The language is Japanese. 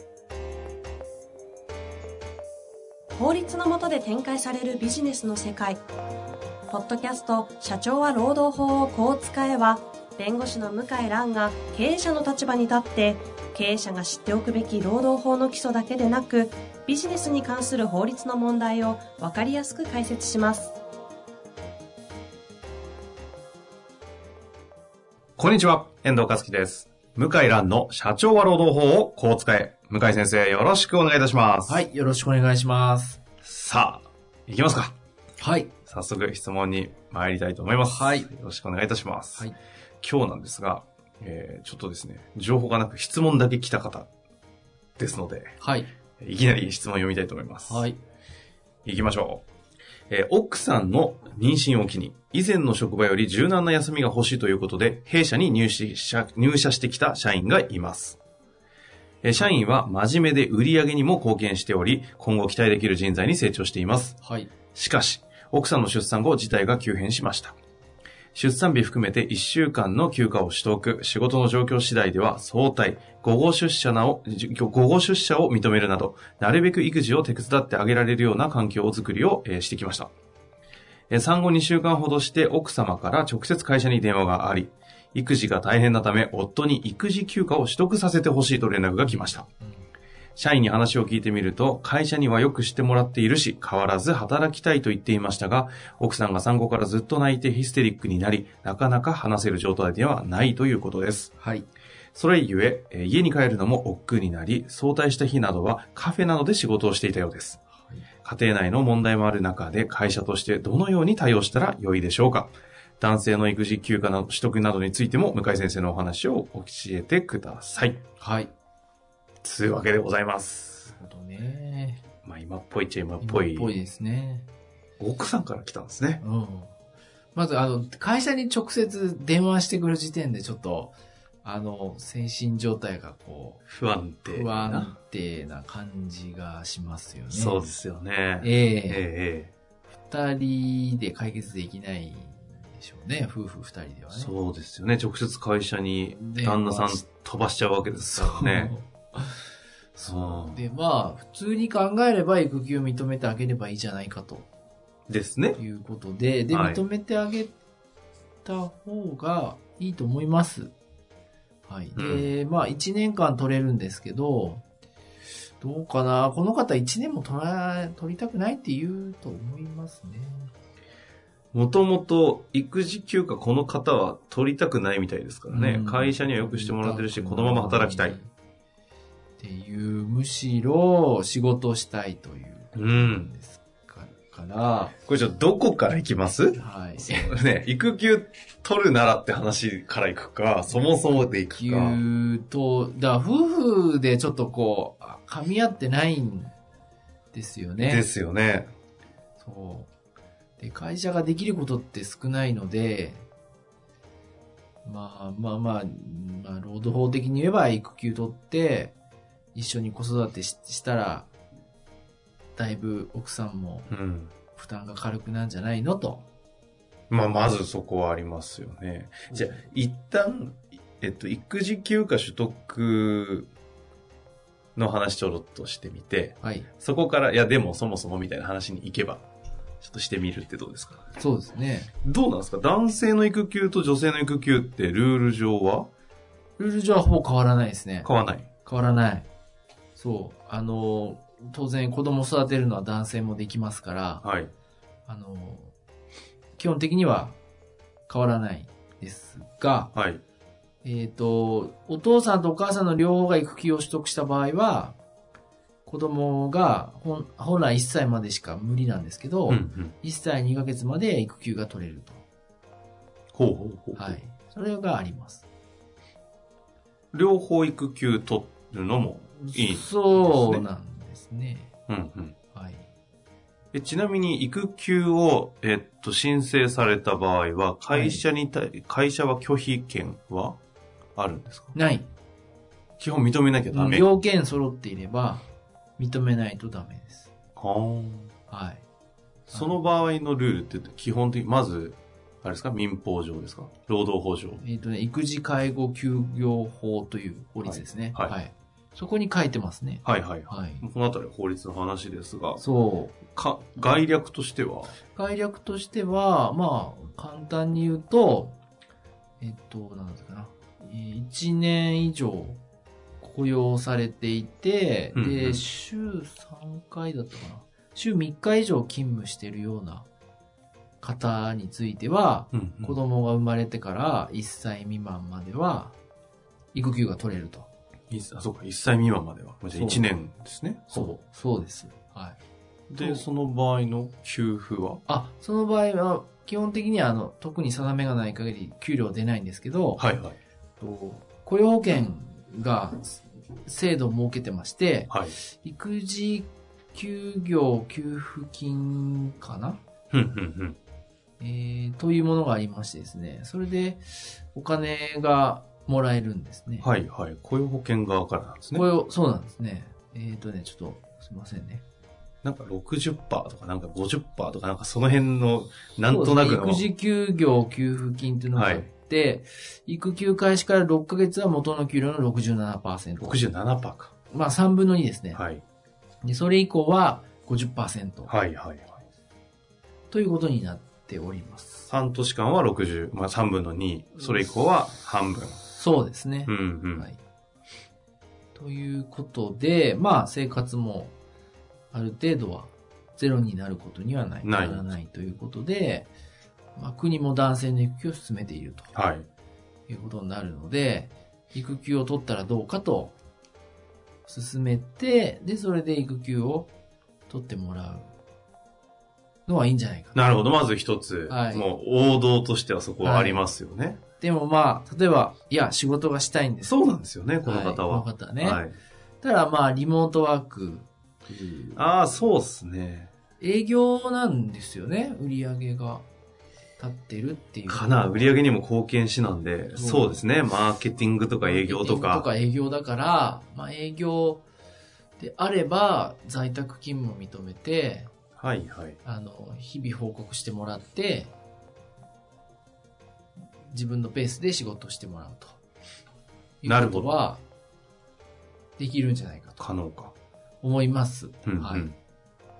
法律の下で展開されるビジネスの世界ポッドキャスト「社長は労働法をこう使えば」弁護士の向井蘭が経営者の立場に立って経営者が知っておくべき労働法の基礎だけでなくビジネスに関する法律の問題を分かりやすく解説しますこんにちは、遠藤和樹です。向井蘭の社長は労働法をこう使え。向井先生、よろしくお願いいたします。はい、よろしくお願いします。さあ、行きますか。はい。早速質問に参りたいと思います。はいよろしくお願いいたします。はい今日なんですが、えー、ちょっとですね、情報がなく質問だけ来た方ですので、はい。いきなり質問を読みたいと思います。はい。行きましょう。えー奥さんの妊娠を機に、以前の職場より柔軟な休みが欲しいということで、弊社に入社入社してきた社員がいます。えー社員は真面目で売り上げにも貢献しており、今後期待できる人材に成長しています。はい。しかし、奥さんの出産後、事態が急変しました。出産日含めて1週間の休暇を取得、仕事の状況次第では早退、午後出社なを、じ午後出社を認めるなど、なるべく育児を手伝ってあげられるような環境を作りを、えーしてきました。えー産後2週間ほどして奥様から直接会社に電話があり、育児が大変なため夫に育児休暇を取得させてほしいと連絡が来ました。社員に話を聞いてみると、会社にはよくしてもらっているし、変わらず働きたいと言っていましたが、奥さんが産後からずっと泣いてヒステリックになり、なかなか話せる状態ではないということです。はい。それゆえ、えー家に帰るのも億劫になり、早退した日などはカフェなどで仕事をしていたようです。家庭内の問題もある中で会社としてどのように対応したら良いでしょうか男性の育児休暇の取得などについても向井先生のお話を教えてください。はい。なるつうわけでございます。ほどね。まあ今っぽいっちゃ今っぽ今い。っぽいですね。奥さんから来たんですね。うん。まず、あの、会社に直接電話してくる時点でちょっと、あの、精神状態がこ不安う、定不な。安定な感じがしますよね。そうですよね。ええええ二人で解決できないんでしょうね。夫婦二人ではね。そうですよね。直接会社にで旦那さんまあ飛ばしちゃうわけですよね。そうう。んで、まあ、普通に考えれば育休を認めてあげればいいじゃないかとですね。いうことで、で、はい認めてあげた方がいいと思います。はい。で、まあ、1年間取れるんですけど、どうかな。この方1年も取ら、取りたくないって言うと思いますね。もともと育児休暇この方は取りたくないみたいですからね。うん会社にはよくしてもらってるし、このまま働きたっい。ていう、むしろ仕事したいというう、ん。ですから、これじゃあどこから行きますはい。ね、育休取るならって話から行くか、そもそもで行くか。言うと、だから夫婦でちょっとこう、あ噛み合ってないんですよね。ですよね。そう。で、会社ができることって少ないので、まあまあまあ、まあ、労働法的に言えば育休取って、一緒に子育てししたら、だいぶ奥さんもうん。負担が軽くなんじゃないのと。まあ、まずそこはありますよね。じゃあ、一旦、えっと、育児休暇取得の話ちょろっとしてみて、はい。そこから、いや、でもそもそもみたいな話に行けば、ちょっとしてみるってどうですかそうですね。どうなんですか男性の育休と女性の育休ってルール上はルール上はほぼ変わらないですね。変わない。変わらない。そう。あの、当然子供育てるのは男性もできますから、はい。あの、基本的には変わらないですが、はい。えっ、と、お父さんとお母さんの両方が育休を取得した場合は、子供が本本来1歳までしか無理なんですけど、うんうん。 1歳2ヶ月まで育休が取れるほうほうほう。と。はい。それがあります。両方育休取るのもいい。そうなんですね。うんうん。はい。えちなみに育休を、えっと、申請された場合は、会社に対、会社は拒否権はあるんですかない。基本認めなきゃダメ。は条件揃っていれば認めないとダメです。あはい。その場合のルールって基本的に、まず、あれですか民法上ですか労働法上。えっ、とね、育児介護休業法という法律ですね。ははいい。はそこに書いてますね。はいはい。はい。このあたりは法律の話ですが、そう。か概略としては、概略としては、まあ、簡単に言うと、えっ、と、なんだっけな。1年以上雇用されていて、うんうんで、週3回だったかな。週3日以上勤務してるような方については、うん子供が生まれてから1歳未満までは育休が取れると。いつあ、そうか、1歳未満までは。じゃあそう1年ですね。そう、そうです。はい。で、その場合の給付はあ、その場合は、基本的には、あの、特に定めがない限り給料は出ないんですけど、はいはい。と雇用保険が制度を設けてまして、はい。育児休業給付金かなふんふんふん。えーというものがありましてですね、それでお金がもらえるんですね。はいはい。雇用保険側からなんですね雇。用、そうなんですね。えっ、とね、ちょっと、すいませんね。なんか60%とか、なんか50%とか、なんかその辺の、なんとなくの。そうですね育児休業給付金っていうのがあって、育休開始から6ヶ月は元の給料の67%。 67%か。まあ3分の2ですね。はい。でそれ以降は50%、はいはいはい。ということになっております。半年間は60、まあ3分の2。それ以降は半分。そうですねう。んうん。はい。ということで、まあ生活もある程度はゼロになることにはない。ないらないということで、まあ、国も男性の育休を進めていると。はい。ということになるので、育休を取ったらどうかと、進めて、で、それで育休を取ってもらうのはいいんじゃないかな。なるほど。まず一つ、はいもう王道としてはそこはありますよね。でもまあ、例えば、いや、仕事がしたいんです。そうなんですよね、この方は。いこの方はね。はいただまあ、リモートワークという、ああ、そうっすね。営業なんですよね、売り上げが立ってるっていう。かな、売り上げにも貢献しなんで、そうそうですね、マーケティングとか営業ととか。か営業だから、まあ営業であれば、在宅勤務を認めて、はいはい。あの、日々報告してもらって、自分のペースで仕事をしてもらうと。なるほどいうことは、できるんじゃないかと可能か。思います。うんうんはい。